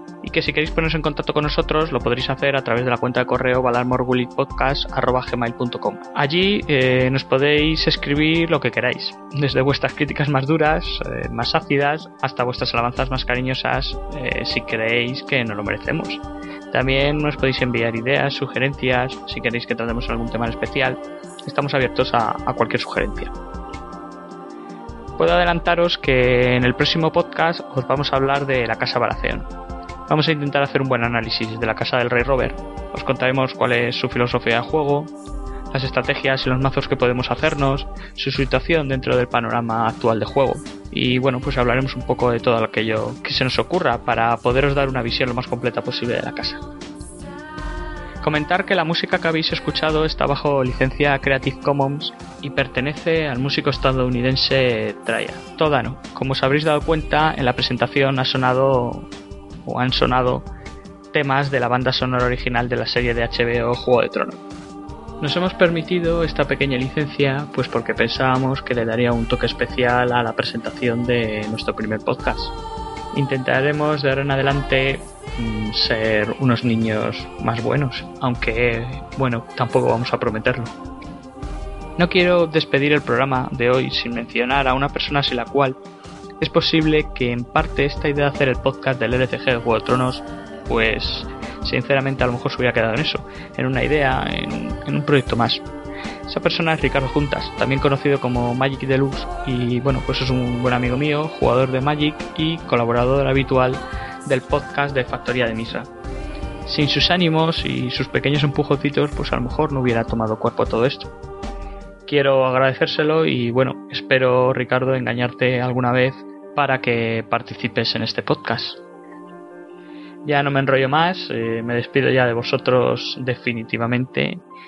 y que si queréis poneros en contacto con nosotros lo podréis hacer a través de la cuenta de correo balarmorgulispodcast.gmail.com Allí eh, nos podéis escribir lo que queráis, desde vuestras críticas más duras, eh, más ácidas, hasta vuestras alabanzas más cariñosas, eh, si creéis que no lo merecemos. También nos podéis enviar ideas, sugerencias, si queréis que tratemos algún tema en especial. Estamos abiertos a, a cualquier sugerencia. Puedo adelantaros que en el próximo podcast os vamos a hablar de la Casa Baratheon. Vamos a intentar hacer un buen análisis de la Casa del Rey Robert. Os contaremos cuál es su filosofía de juego, las estrategias y los mazos que podemos hacernos, su situación dentro del panorama actual de juego. Y bueno, pues hablaremos un poco de todo aquello que se nos ocurra para poderos dar una visión lo más completa posible de la casa. Comentar que la música que habéis escuchado está bajo licencia Creative Commons y pertenece al músico estadounidense Traya. Todano. Como os habréis dado cuenta, en la presentación ha sonado o han sonado temas de la banda sonora original de la serie de HBO Juego de Tronos. Nos hemos permitido esta pequeña licencia pues porque pensábamos que le daría un toque especial a la presentación de nuestro primer podcast. Intentaremos de ahora en adelante mm, ser unos niños más buenos, aunque bueno, tampoco vamos a prometerlo. No quiero despedir el programa de hoy sin mencionar a una persona sin la cual es posible que en parte esta idea de hacer el podcast del LCG de Juego de Tronos pues sinceramente a lo mejor se hubiera quedado en eso, en una idea, en un, en un proyecto más. Esa persona es Ricardo Juntas, también conocido como Magic Deluxe, y bueno, pues es un buen amigo mío, jugador de Magic y colaborador habitual del podcast de Factoría de Misa. Sin sus ánimos y sus pequeños empujocitos, pues a lo mejor no hubiera tomado cuerpo todo esto. Quiero agradecérselo y bueno, espero Ricardo engañarte alguna vez para que participes en este podcast. Ya no me enrollo más, eh, me despido ya de vosotros definitivamente